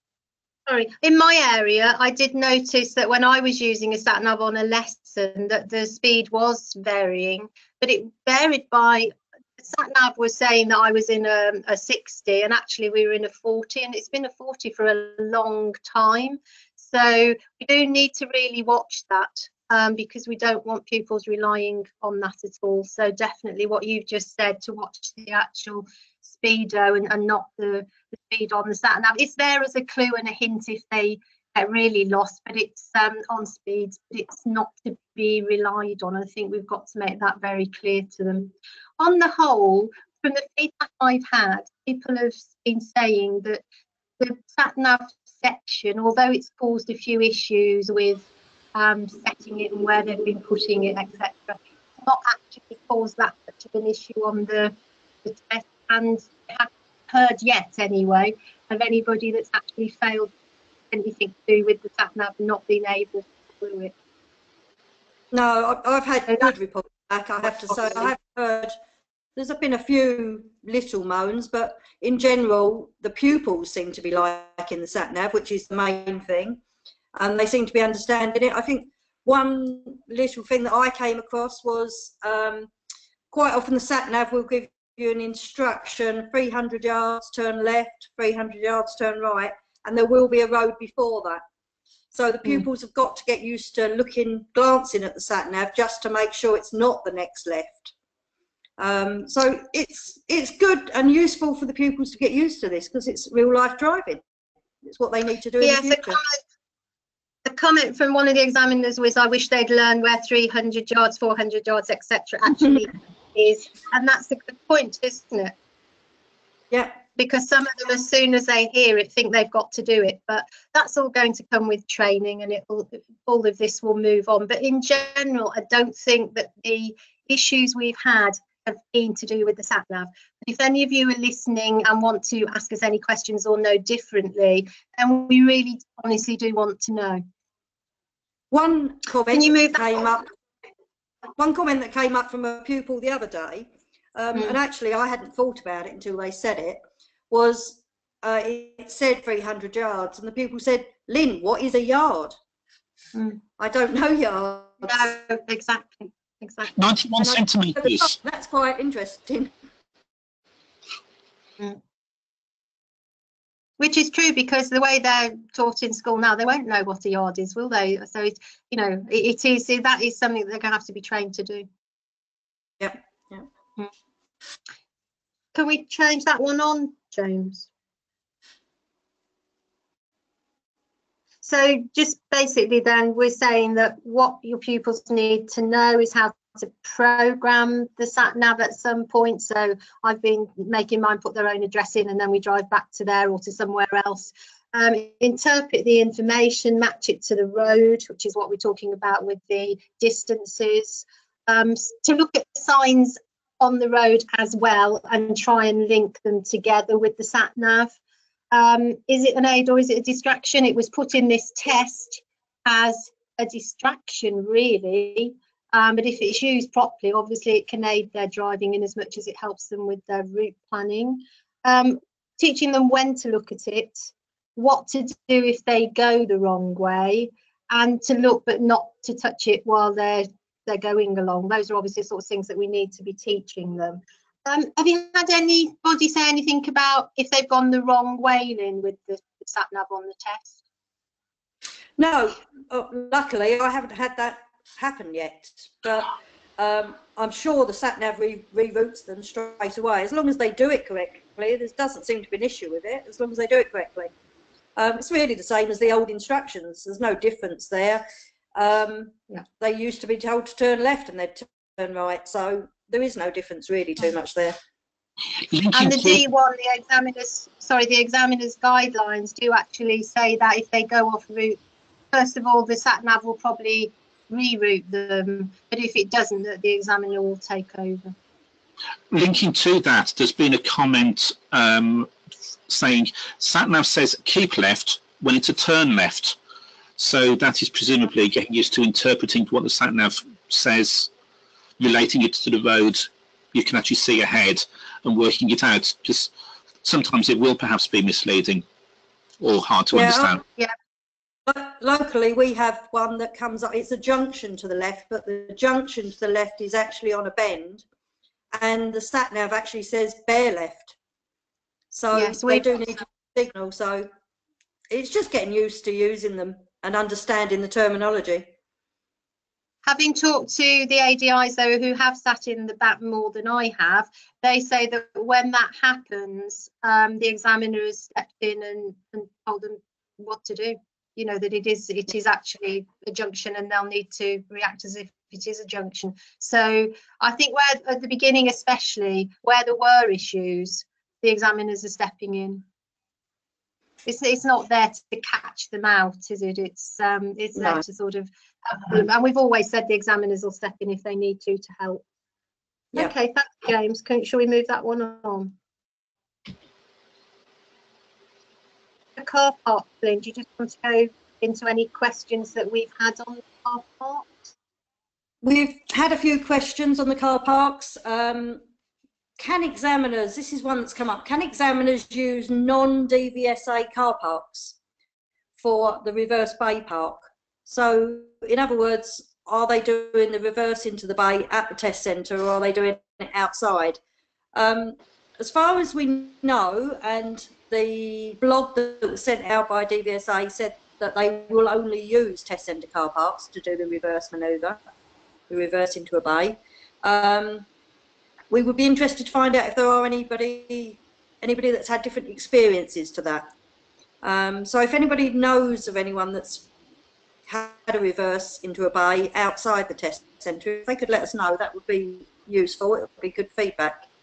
sorry in my area i did notice that when i was using a sat nav on a lesson that the speed was varying but it varied by sat nav was saying that i was in a, a 60 and actually we were in a 40 and it's been a 40 for a long time so we do need to really watch that um, because we don't want pupils relying on that at all. So definitely what you've just said to watch the actual speedo and, and not the, the speed on the sat nav. It's there as a clue and a hint if they get really lost, but it's um, on speeds, but it's not to be relied on. I think we've got to make that very clear to them. On the whole, from the feedback I've had, people have been saying that the sat nav section, although it's caused a few issues with um, setting it and where they've been putting it, etc., not actually caused that much of an issue on the, the test and haven't heard yet anyway of anybody that's actually failed anything to do with the sat nav not being able to do it. No, I've had So good reports back, I have to say. I have heard, there's been a few little moans, but in general, the pupils seem to be liking the sat nav, which is the main thing. And they seem to be understanding it. I think one little thing that I came across was um, quite often the sat nav will give you an instruction 300 yards turn left, 300 yards turn right, and there will be a road before that. So the pupils have got to get used to looking, glancing at the sat nav just to make sure it's not the next left. Um, so it's it's good and useful for the pupils to get used to this because it's real life driving. It's what they need to do in Yes, the future. a comment from one of the examiners was, I wish they'd learn where 300 yards, 400 yards, etc. actually is. And that's a good point, isn't it? Yeah, Because some of them, as soon as they hear it, think they've got to do it. But that's all going to come with training and it will, all of this will move on. But in general, I don't think that the issues we've had have been to do with the sat nav. If any of you are listening and want to ask us any questions or know differently, then we really honestly do want to know. one comment you move that came on? up. One comment that came up from a pupil the other day, um, Mm. and actually I hadn't thought about it until they said it, was uh, it said 300 yards, and the pupil said, "Lynn, what is a yard?" Mm. I don't know yards. No, exactly, exactly. 91 And I- centimetres. That's quite interesting. Which is true because the way they're taught in school now, they won't know what a yard is, will they? So it's, you know, it, it is that is something that they're going to have to be trained to do. Yep, yep. Mm. Can we change that one on, James? So just basically then we're saying that what your pupils need to know is how to program the sat nav at some point. So I've been making mine put their own address in and then we drive back to there or to somewhere else. Um, interpret the information, match it to the road, which is what we're talking about with the distances. Um, to look at signs on the road as well and try and link them together with the sat nav. Um, is it an aid or is it a distraction? It was put in this test as a distraction, really. Um, but if it's used properly, obviously it can aid their driving in as much as it helps them with their route planning. Um, teaching them when to look at it, what to do if they go the wrong way, and to look but not to touch it while they're they're going along. Those are obviously sort of things that we need to be teaching them. Um, have you had anybody say anything about if they've gone the wrong way, Lynn, with the, the sat nav on the test? No, uh, luckily I haven't had that happen yet, but um, I'm sure the sat nav re- reroutes them straight away as long as they do it correctly. There doesn't seem to be an issue with it as long as they do it correctly. Um, it's really the same as the old instructions. There's no difference there. Um, Yeah. They used to be told to turn left and they'd turn right, so there is no difference really too much there. And the DT1, the examiners, sorry, the examiners guidelines do actually say that if they go off route, first of all, the sat nav will probably reroute them, but if it doesn't, that the examiner will take over. linking to that, there's been a comment um, saying SatNav says keep left when it's a turn left. So that is presumably getting used to interpreting what the SatNav says, relating it to the road you can actually see ahead and working it out. Because sometimes it will perhaps be misleading or hard to Yeah, understand. Lo- Locally, we have one that comes up, it's a junction to the left, but the junction to the left is actually on a bend. And the sat nav actually says bear left. So Yes, we- do need to signal. So it's just getting used to using them and understanding the terminology. Having talked to the ADIs though who have sat in the back more than I have, they say that when that happens, um, the examiner has stepped in and, and told them what to do. You know that it is it is actually a junction, and they'll need to react as if it is a junction. So I think where at the beginning, especially where there were issues, the examiners are stepping in. It's it's not there to catch them out, is it? It's um it's there to sort of. And we've always said the examiners will step in if they need to to help. Yeah. Okay, thanks, James. Can, shall we move that one on? Car park, Lynn, do you just want to go into any questions that we've had on the car parks? We've had a few questions on the car parks. Um, can examiners, this is one that's come up, can examiners use non-DVSA car parks for the reverse bay park? So in other words, are they doing the reverse into the bay at the test centre or are they doing it outside? Um, as far as we know, and the blog that was sent out by DVSA said that they will only use test centre car parks to do the reverse manoeuvre the reverse into a bay. Um, we would be interested to find out if there are anybody anybody that's had different experiences to that. Um, so if anybody knows of anyone that's had a reverse into a bay outside the test centre, if they could let us know, that would be useful. It would be good feedback.